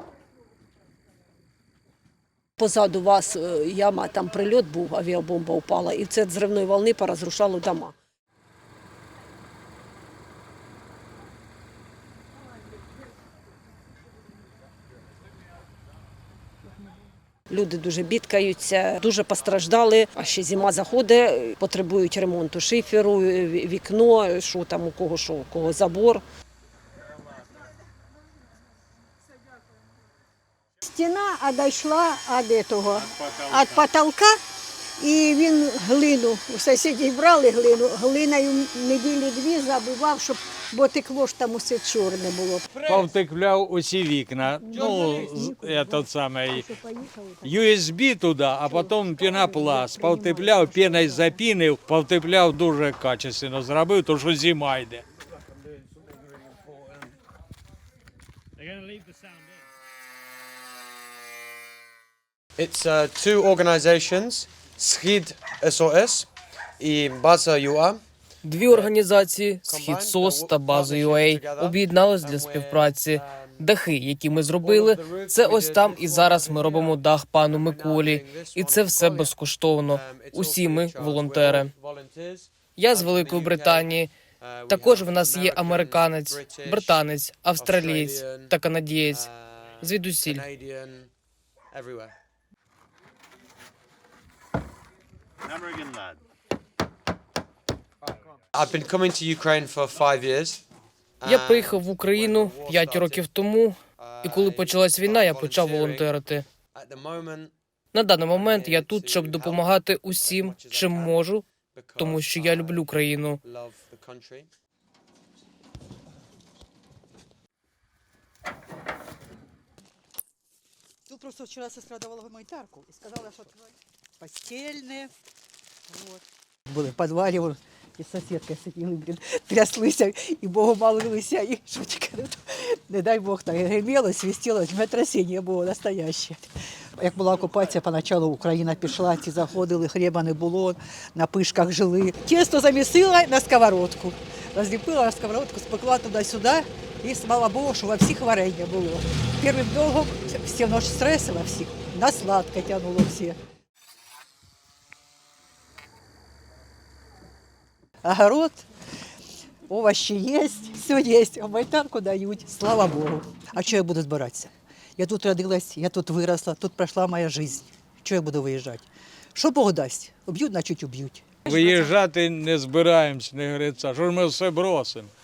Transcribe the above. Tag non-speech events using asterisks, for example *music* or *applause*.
Позаду вас е, яма, там прильот був, авіабомба упала, і це зривної волни порозрушало дома. Люди дуже бідкаються, дуже постраждали. А ще зима заходить, потребують ремонту шиферу, е, вікно, що там у кого що, у кого забор. Стіна одійшла від этого, від потолка, і він глину, у сусідів брали глину, глиною неділі дві забивав, щоб, бо текло ж там усе чорне було. повтекляв усі вікна. Ну, з- этот самий USB туди, а потім пінопласт. Повтепляв, піною запінив, повтепляв дуже качественно зробив, то що зима йде. It's uh, two organizations, SCHID SOS і База ЮА. Дві організації Схід СОС та База UA об'єднались для співпраці. Дахи, які ми зробили, це ось там і зараз ми робимо дах пану Миколі, і це все безкоштовно. Усі ми волонтери. Я з Великої Британії. Також в нас є американець, британець, австралієць та канадієць. Звідусіль. American lad. I've been coming to Ukraine for five years. Я приїхав в Україну 5 років тому, і коли почалась війна, я почав волонтерити. At На даний момент я тут, щоб допомагати усім, чим можу, тому що я люблю країну. Тут просто вчера сестра давала гуманитарку и сказала, что постельные. Були в підвалі, і сусідка сиділи, блін, тряслися, і Богу молилися, і що тільки не, дай Бог, так гриміло, свістіло, землетрясіння було настояще. Як була окупація, поначалу Україна пішла, ці заходили, хліба не було, на пишках жили. Тісто замісила на сковородку, розліпила на сковородку, спекла туди-сюди, і слава Богу, що во всіх варення було. Первим довгом всі воно ж стресило всіх, на сладко тягнуло всі. Огород, овощи есть, *laughs* все есть, Майтанку дають, слава Богу. А що я буду збиратися? Я тут родилась, я тут виросла, тут пройшла моя життя. Що я буду виїжджати? Що Бог дасть? Уб'ють, значить уб'ють. Виїжджати не збираємось, не говориться, що ж ми все бросимо.